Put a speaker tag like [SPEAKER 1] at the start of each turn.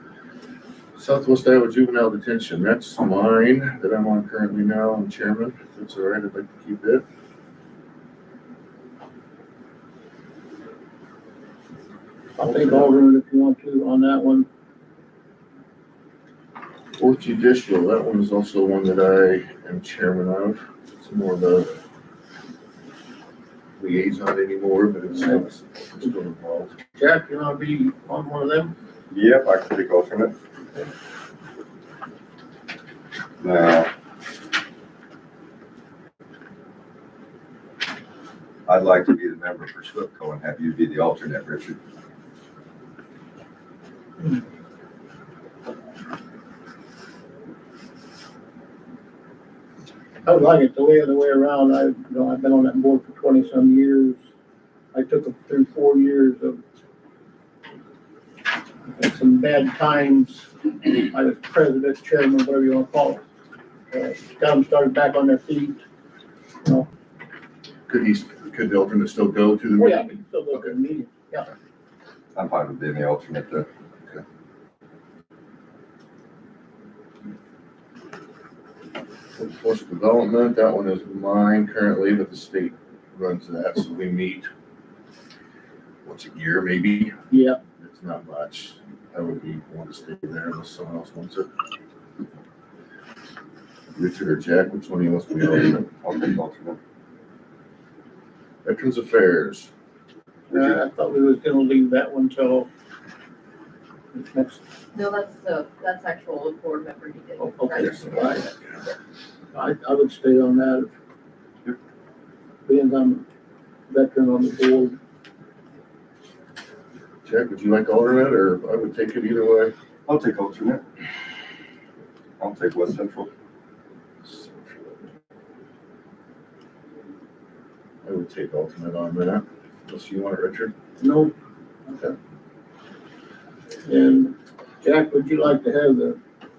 [SPEAKER 1] Southwest Iowa Juvenile Detention, that's mine that I'm on currently now, I'm chairman. If that's all right, I'd like to keep it.
[SPEAKER 2] I'll take alternate if you want to on that one.
[SPEAKER 1] Fourth Judicial, that one is also one that I am chairman of. It's more of a liaison anymore, but it's it's still involved.
[SPEAKER 2] Jack, you want to be on one of them?
[SPEAKER 3] Yep, I can take alternate. Now. I'd like to be the member for SWPCO and have you be the alternate, Richard.
[SPEAKER 2] I would like it the way, the way around. I, you know, I've been on that board for twenty-some years. I took them through four years of had some bad times. I was president, chairman, whatever you want to call it. Uh, Got them started back on their feet. You know,
[SPEAKER 1] Could he, could the alternate still go to the
[SPEAKER 2] Oh, yeah, I
[SPEAKER 1] meeting?
[SPEAKER 2] can still go to the meeting. Yeah,
[SPEAKER 3] I'm fine with being the alternate though.
[SPEAKER 1] Workforce Development, that one is mine currently, but the state runs that, so we meet once a year, maybe.
[SPEAKER 2] yeah.
[SPEAKER 1] It's not much. I would be, want to stay there unless someone else wants it. Richard or Jack, which one of you wants to be on?
[SPEAKER 3] I'll take alternate.
[SPEAKER 1] Veterans Affairs,
[SPEAKER 3] Richard,
[SPEAKER 2] Uh, I thought we was gonna leave that one till next,
[SPEAKER 4] No, that's the, that's actual board member he did.
[SPEAKER 2] oh, okay.
[SPEAKER 4] Right.
[SPEAKER 2] All right. I, I would stay on that.
[SPEAKER 3] Yep.
[SPEAKER 2] Being I'm a veteran on the board,
[SPEAKER 1] Jack, would you like alternate, or I would take it either way?
[SPEAKER 3] I'll take alternate. I'll take West Central.
[SPEAKER 1] I would take alternate on that, unless you want it, Richard.
[SPEAKER 2] no.
[SPEAKER 1] Okay.
[SPEAKER 2] And Jack, would you like to have the